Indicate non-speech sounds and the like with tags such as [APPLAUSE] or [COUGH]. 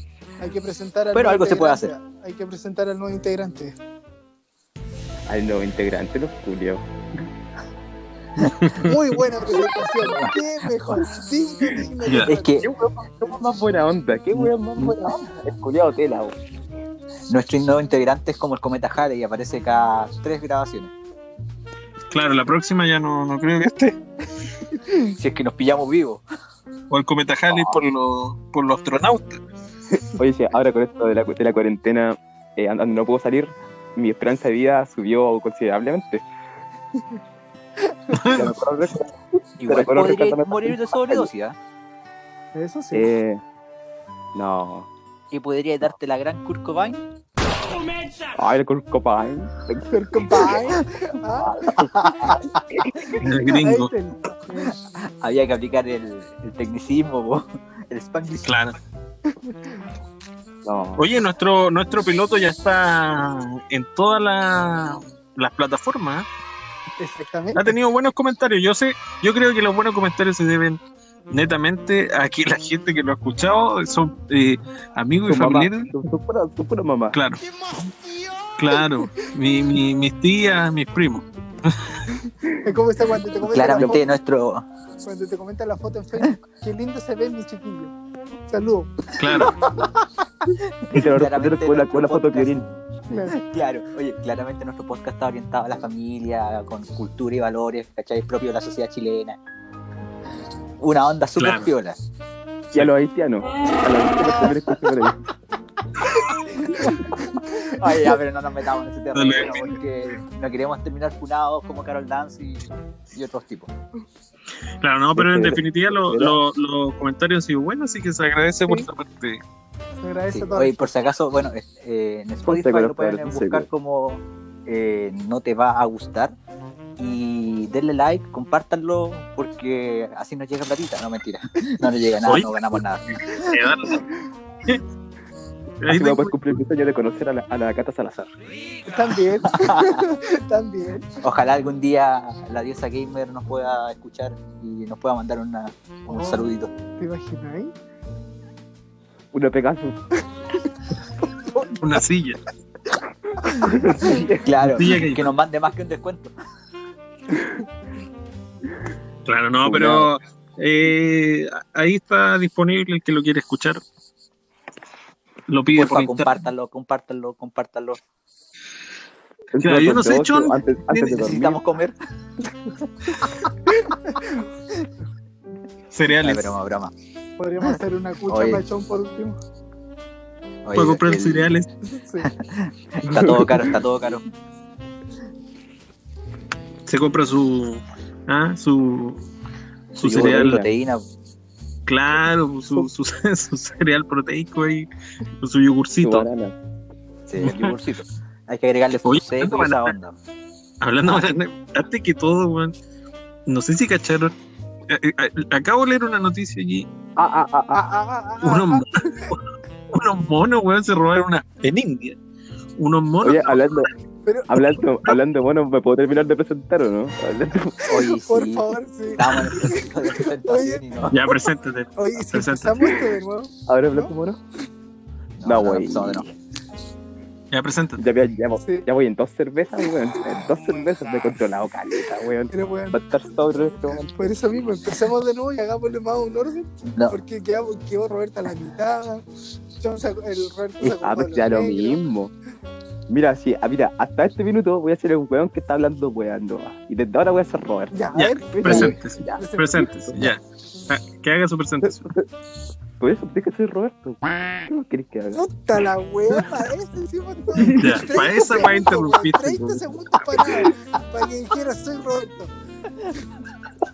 Hay que presentar al Pero nuevo algo se puede integrante. Hay que presentar al nuevo integrante. Al nuevo integrante, los culiados. Muy buena presentación. [LAUGHS] Qué mejor. Digno, digno, Ya. digno. Es que ¿Cómo más buena onda? ¿Qué weón más buena onda? El culiado tela, weón. nuestro nuevo integrante es como el cometa Halley y aparece cada tres grabaciones. Claro, la próxima ya no, no creo que esté. Si es que nos pillamos vivos. O el cometa Halley por, los por los astronautas. Oye, sí, ahora con esto de la, de la cuarentena, eh, and- and no puedo salir, mi esperanza de vida subió [LAUGHS] considerablemente. La mejor respuesta, Igual Pero con los podría rescates- morir de sobredosis, ¿ah? Eso sí. eh, no. Y podría darte la gran Kurt Cobain. Ay, eh. el Copain. Compadre. Ah, El [LAUGHS] ahí gringo. está. Había que aplicar el, el tecnicismo, po. el spanglish. Claro. No. Oye, nuestro, nuestro piloto ya está en todas la- las plataformas. ¿eh? Exactamente. Ha tenido buenos comentarios. Yo sé, yo creo que los buenos comentarios se deben netamente a que la gente que lo ha escuchado son eh, amigos y Tu mamá, familiares. tu, tu pura, tu pura mamá. Claro, claro. Mi- mi- mis tías, mis primos. Es como está cuando te comentan la, Claramente foto, nuestro cuando te comentan la foto en Facebook. Qué lindo se ve mi chiquillo. Saludos. Claro. Y te lo respondieron Claramente con la, nuestro con la foto de podcast. Piolín. Claro, oye, claramente nuestro podcast está orientado a la familia, con cultura y valores, ¿cachai? Propio de la sociedad chilena. Una onda súper Claro. piola. Y a los haitianos. A los haitianos también escuché por ahí. Oye, ya, pero [LAUGHS] no nos metamos en ese Dale. terreno porque no queremos terminar funados como Carol Dance y, y otros tipos. Claro, no, pero en Pero- definitiva lo- lo- los comentarios han sido buenos, así que se agradece por Sí. esta parte. Se agradece Sí. todo. Oye, por si acaso, bueno, es- eh, en Spotify Seco, lo pueden seco. buscar como eh, No te va a gustar. Y denle like, compártanlo, porque así nos llega platita. No, mentira. [LAUGHS] No nos llega nada, Oye. no ganamos nada. Te dan- Eh, Ahí Así tengo- vamos a poder cumplir mi sueño de conocer a la, a la Cata Salazar. [LAUGHS] También. También. Ojalá algún día la diosa gamer nos pueda escuchar y nos pueda mandar una- un Oh. saludito. ¿Te imagináis? [LAUGHS] Una Pegasus. una silla. Claro, Sí, que- que nos mande más que un descuento. Claro, no, pero eh, ahí está disponible el que lo quiere escuchar. Lo pide por Porfa, internet. compártanlo, compártanlo, compártanlo. Claro, yo no sé, Entonces, John, Antes, antes de dormir. Necesitamos comer. Cereales. Ay, broma, broma. Podríamos hacer una cucha Oye. pachón por último. Oye, Puedo comprar el- cereales. Sí. Está todo caro, está todo caro. [LAUGHS] Se compra su. Ah, su. Su Yogur, cereal, proteína. claro, su, [LAUGHS] su, su cereal proteico ahí, su tu yogurcito. banana. Sí, el yogurcito. Hay que agregarle Oye, frutos secos y ¿cuánto esa onda. Hablando [LAUGHS] de antes que todo, weón. No sé si cacharon. eh, eh, eh, Acabo de leer una noticia allí. Ah, ah, ah, ah. Ah, ah, ah, ah, Unos, ah. mo- [LAUGHS] unos monos, weón, se robaron una. En India. Unos monos. Oye, hablando, Pero- Ah, hablando, hablando, bueno, ¿me puedo terminar de presentar o no? Hablando, Oye, Por sí. favor, sí. Estábamos en el proceso de presentación y no. Ya, preséntate. Oye, si Preséntate. empezamos esto de nuevo. ahora hablando, bueno. No, güey. empezamos de nuevo. Ya, preséntate. Ya, voy- ya, voy- Sí. ya voy en dos cervezas, weón. En dos cervezas me he controlado caleta, weón. Pero bueno, Va a estar sobre este momento. por eso mismo, empecemos de nuevo y hagámosle más un orden. No, Porque quedamos, quedó Roberta a la mitad. John sacó- el Roberto sacó Ah, Pablo pues ya lo Negro. mismo. Mira, sí, ah, mira, hasta este minuto voy a ser un weón que está hablando weando. ah, Y desde ahora voy a ser Robert. Ya, a Ya, ver. Preséntese. Ya. presenta. Preséntese, ya. Ah, Que haga su presentación. Por eso tienes que ser Roberto. ¿Qué más querés que haga? Puta la wea, para eso hicimos todo. Ya, 30 para esa weá segundos, weón, interrumpiste. pues. 30 segundos para, para que dijera soy Roberto.